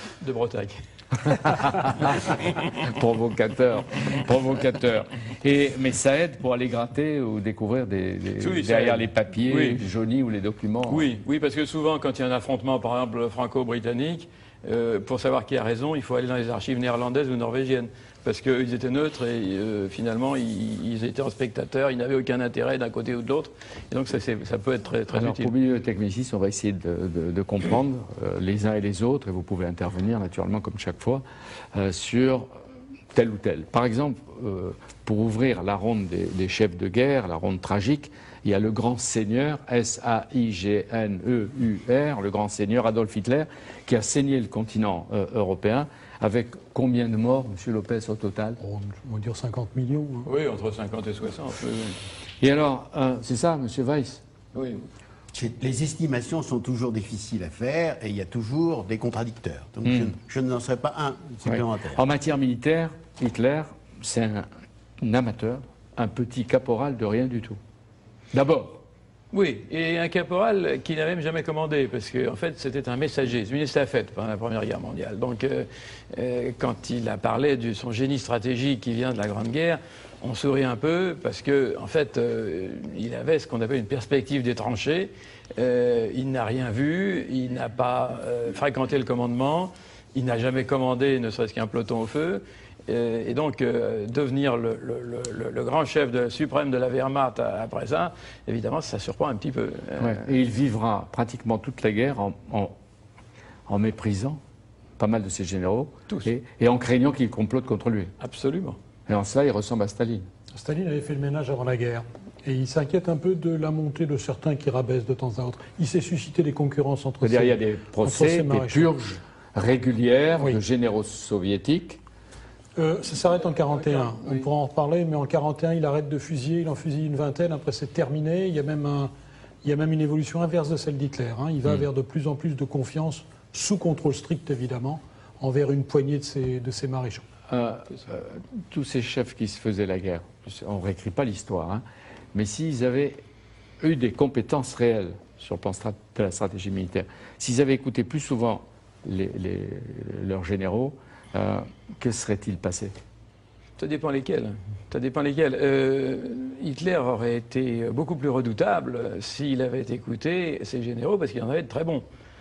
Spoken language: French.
De Bretagne. Provocateur, provocateur. Et, mais ça aide pour aller gratter ou découvrir des, des- Oui, ça derrière les papiers Oui. jaunis ou les documents. Oui, oui, parce que souvent, quand il y a un affrontement, par exemple, franco-britannique, euh, pour savoir qui a raison, il faut aller dans les archives néerlandaises ou norvégiennes. Parce qu'ils étaient neutres et euh, finalement, ils, ils étaient en spectateurs, ils n'avaient aucun intérêt d'un côté ou de l'autre. Et donc, ça, peut être très, très Alors, utile. pour milieu techniciste, on va essayer de, de- de comprendre euh, les uns et les autres, et vous pouvez intervenir naturellement comme chaque fois, euh, sur tel ou tel. Par exemple, pour ouvrir la ronde des, des chefs de guerre, la ronde tragique, il y a le grand seigneur, S-A-I-G-N-E-U-R, le grand seigneur Adolf Hitler, qui a saigné le continent européen, avec combien de morts, Monsieur Lopez, au total On va dire 50 millions. hein. Oui, entre 50 et 60. oui, oui. Et alors, euh, c'est ça, Monsieur Weiss Oui. Les estimations sont toujours difficiles à faire et il y a toujours des contradicteurs. Donc je, je n'en serai pas un Oui. supplémentaire. En matière militaire, Hitler, c'est un, un amateur, un petit caporal de rien du tout. D'abord, Oui, et un caporal qui n'a même jamais commandé, parce qu'en en fait, c'était un messager, c'est une estafette pendant la Première Guerre mondiale. Donc, euh, euh, quand il a parlé de son génie stratégique qui vient de la Grande Guerre, on sourit un peu, parce que, en fait, euh, il avait ce qu'on appelle une perspective des tranchées. Euh, il n'a rien vu, il n'a pas fréquenté le commandement, il n'a jamais commandé ne serait-ce qu'un peloton au feu. Euh, et donc, euh, devenir le, le- le- le- le grand chef de- suprême de la Wehrmacht à- après ça, évidemment, ça surprend un petit peu. Euh, ouais, et il vivra pratiquement toute la guerre en, en- en méprisant pas mal de ses généraux Tous. Et, et en craignant qu'ils complotent contre lui. Absolument. Et en cela, il ressemble à Staline. Staline avait fait le ménage avant la guerre. Et il s'inquiète un peu de la montée de certains qui rabaissent de temps à autre. Il s'est suscité des concurrences entre ces- il y a des procès, des purges régulières Oui. de généraux soviétiques. Euh, ça s'arrête en 41. On pourra en reparler, mais en 41, il arrête de fusiller, il en fusille une vingtaine. Après, c'est terminé. Il y a même un- il y a même une évolution inverse de celle d'Hitler. hein. Il va vers de plus en plus de confiance, sous contrôle strict évidemment, envers une poignée de ses, de ses maréchaux. Euh, euh, tous ces chefs qui se faisaient la guerre, on ne réécrit pas l'histoire, hein, mais s'ils avaient eu des compétences réelles sur le plan de la stratégie militaire, s'ils avaient écouté plus souvent les- les- leurs généraux, euh, que serait-il passé? Ça dépend lesquels. Ça dépend lesquels. Euh, Hitler aurait été beaucoup plus redoutable s'il avait écouté ses généraux, parce qu'il en avait de très bons,